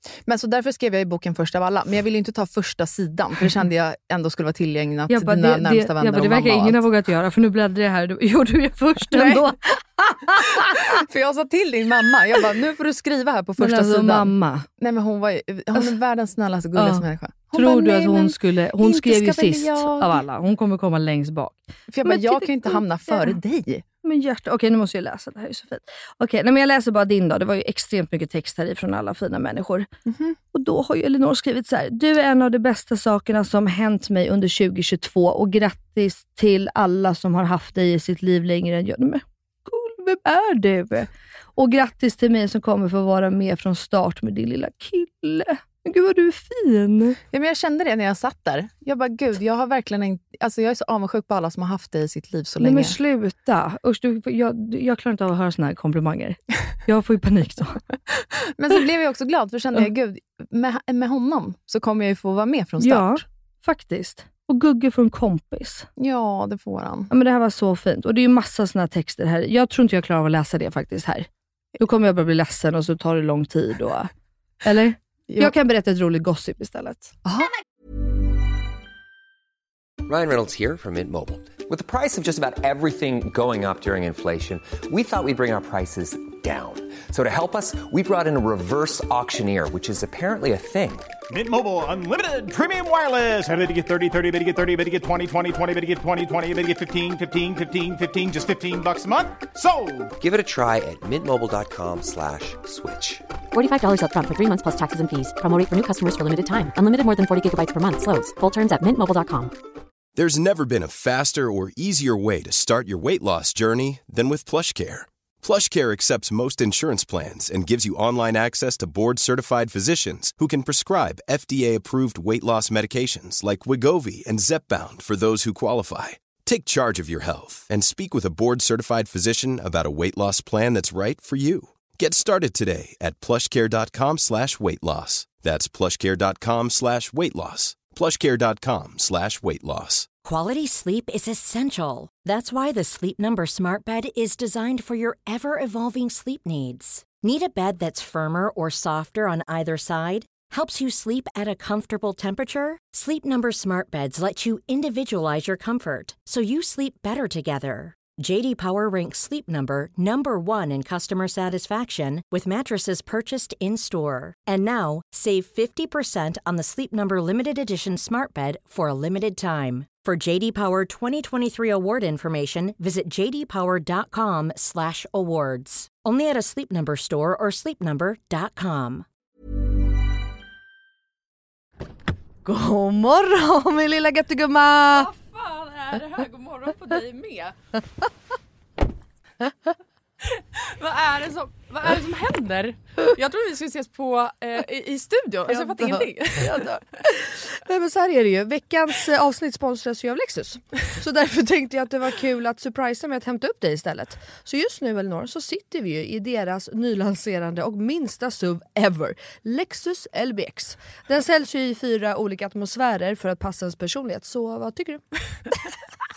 Men så därför skrev jag i boken först av alla. Men jag ville ju inte ta första sidan, för det kände jag ändå skulle vara tillägnat Jag bara, dina det, det, närmsta jag vänner bara, det och verkar mamma och ingen ha allt. vågat göra, för nu bläddrar jag här. Då- Jo, du är först ändå. För jag sa till din mamma, jag bara, nu får du skriva här på första men alltså, sidan. mamma. Nej, men hon, var, ju- hon är världens snällaste, gulligaste Ja. människa. Tror du bara, att "Nej, hon men skulle... Hon inte skrev ju ska väl sist jag." av alla. Hon kommer komma längst bak. För jag, bara, Men jag titta, kan ju inte hamna titta. före dig. Men hjärta, okej nu måste jag läsa, det här är så fint. Okej, nej, men jag läser bara din då. Det var ju extremt mycket text här i från alla fina människor. Mhm. Och då har ju Elinor skrivit så här. Du är en av de bästa sakerna som hänt mig under 2022 och grattis till alla som har haft dig i sitt liv längre än jag. Men cool, vem är du? Och grattis till mig som kommer få vara med från start med din lilla kille. Men gud vad du är fin. Ja, men jag kände det när jag satt där. Jag bara, gud, jag har verkligen inte... Alltså, jag är så avundsjuk på alla som har haft dig i sitt liv så Nej länge. men sluta. Usch, du, jag, jag klarar inte av att höra såna här komplimanger. Jag får ju panik då. Men så blev jag också glad, för kände jag, gud, med, med honom så kommer jag ju få vara med från Ja, start. faktiskt. Och Gugge från kompis. Ja, ja det får han. Ja, men det här var så fint. Och det är ju massa såna här texter här. Jag tror inte jag klarar av att läsa det faktiskt här. Då kommer jag bara bli ledsen och så tar det lång tid. Och... Eller? Jo. Jag kan berätta ett roligt gossip istället. Ryan Reynolds here from Mint Mobile. With the price of just about everything going up during inflation, we thought we'd bring our prices down. So to help us, we brought in a reverse auctioneer, which is apparently a thing. Mint Mobile unlimited premium wireless. Ready to get 30, 30, bit to get 30, bit to get 20, 20, 20, bit to get 20, 20, bit to get 15, 15, 15, 15 just 15 bucks a month. So, Give it a try at mintmobile.com slash switch. $45 up front for three months plus taxes and fees. Promo rate for new customers for limited time. Unlimited more than 40 gigabytes per month. Slows. Full terms at mintmobile.com. There's never been a faster or easier way to start your weight loss journey than with PlushCare. PlushCare accepts most insurance plans and gives you online access to board-certified physicians who can prescribe FDA-approved weight loss medications like Wigovi and Zepbound for those who qualify. Take charge of your health and speak with a board-certified physician about a weight loss plan that's right for you. Get started today at plushcare.com slash weight loss. That's plushcare.com slash weight loss. plushcare.com slash weight loss. Quality sleep is essential. That's why the Sleep Number Smart Bed is designed for your ever evolving sleep needs. Need a bed that's firmer or softer on either side? helps you sleep at a comfortable temperature? Sleep Number smart beds let you individualize your comfort so you sleep better together. JD Power ranks Sleep Number number 1 in customer satisfaction with mattresses purchased in-store. And now, save 50% on the Sleep Number limited edition smart bed for a limited time. For JD Power 2023 award information, visit jdpower.com/awards. Only at a Sleep Number store or sleepnumber.com. God morgon min lilla göttegumma! fan är det här? God morgon på dig med. vad, är det som, vad är det som händer? Jag trodde vi skulle ses på, eh, i, i studion, alltså, jag dör. fattar ingenting. Jag dör. Nej men så här är det ju, veckans eh, avsnitt sponsras ju av Lexus. Så därför tänkte jag att det var kul att surprisa med att hämta upp dig istället. Så just nu Elinor så sitter vi ju i deras nylanserande och minsta SUV ever, Lexus LBX. Den säljs ju i fyra olika atmosfärer för att passa ens personlighet, så vad tycker du?